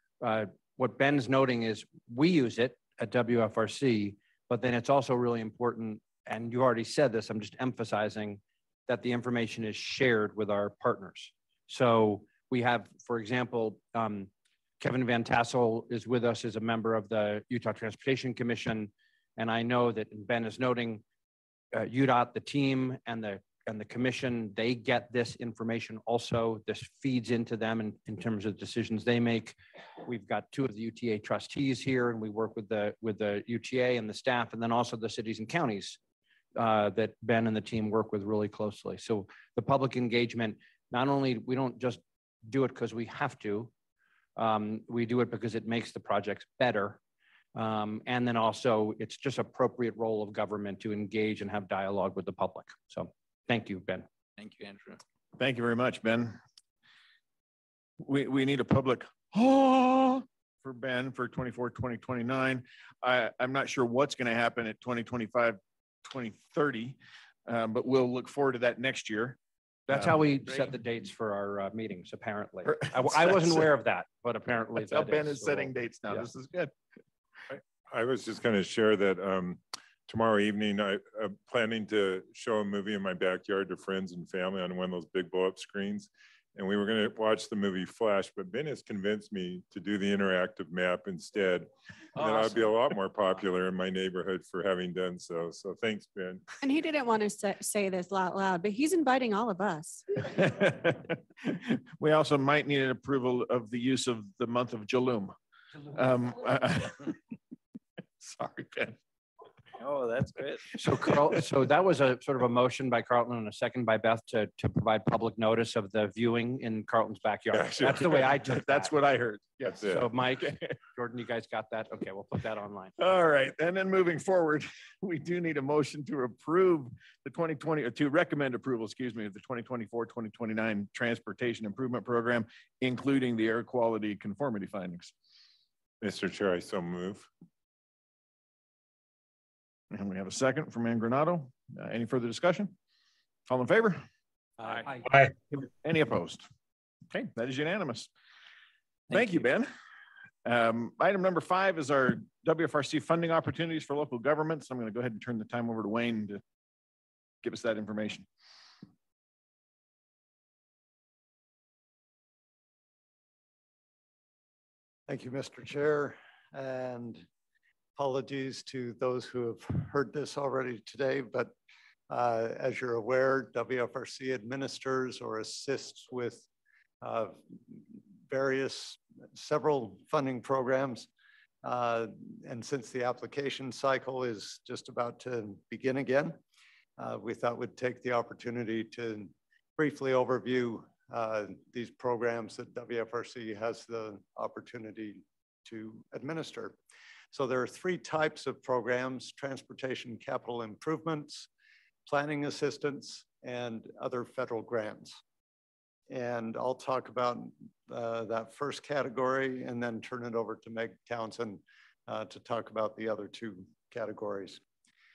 Uh, what Ben's noting is we use it at WFRC, but then it's also really important, and you already said this, I'm just emphasizing that the information is shared with our partners. So we have, for example, um, Kevin Van Tassell is with us as a member of the Utah Transportation Commission. And I know that Ben is noting uh, UDOT, the team and the and the commission, they get this information also. This feeds into them in, in terms of decisions they make. We've got two of the UTA trustees here and we work with the with the UTA and the staff and then also the cities and counties uh, that Ben and the team work with really closely. So the public engagement, not only we don't just do it because we have to, um, we do it because it makes the projects better um, and then also it's just appropriate role of government to engage and have dialogue with the public. So thank you, Ben. Thank you, Andrew. Thank you very much, Ben. We, we need a public oh, for Ben for 24, 2029. I, I'm not sure what's going to happen at 2025, 2030, uh, but we'll look forward to that next year. That's how we set the dates for our uh, meetings, apparently. I, I wasn't aware of that, but apparently. That's how that Ben is so setting we'll- dates now. yeah. This is good. I was just going to share that um, tomorrow evening, I, I'm planning to show a movie in my backyard to friends and family on one of those big blow up screens. And we were going to watch the movie Flash, but Ben has convinced me to do the interactive map instead. And then I'd be a lot more popular in my neighborhood for having done so. So thanks, Ben. And he didn't want to say, say this out loud, but he's inviting all of us. We also might need an approval of the use of the month of Jalum. Um, Sorry, Ben. Oh, that's good. So Carl, so that was a sort of a motion by Carlton and a second by Beth to, to provide public notice of the viewing in Carlton's backyard. Yeah, sure. That's the way I took That's that. what I heard. Yes. So Mike, Jordan, you guys got that? Okay, we'll put that online. All right, and then moving forward, we do need a motion to approve the 2020, or uh, to recommend approval, excuse me, of the 2024, 2029 Transportation Improvement Program, including the air quality conformity findings. Mr. Chair, I so move. And we have a second from Ann Granato. Uh, Any further discussion? All in favor? Aye. Aye. Any opposed? Okay, that is unanimous. Thank you, Ben. Um, Item number five is our WFRC funding opportunities for local governments. I'm going to go ahead and turn the time over to Wayne to give us that information. Thank you, Mr. Chair, and apologies to those who have heard this already today, but uh, as you're aware, WFRC administers or assists with uh, various, several funding programs. Uh, And since the application cycle is just about to begin again, uh, we thought we'd take the opportunity to briefly overview uh, these programs that WFRC has the opportunity to administer. So there are three types of programs, transportation capital improvements, planning assistance, and other federal grants. And I'll talk about uh, that first category and then turn it over to Meg Townsend uh, to talk about the other two categories.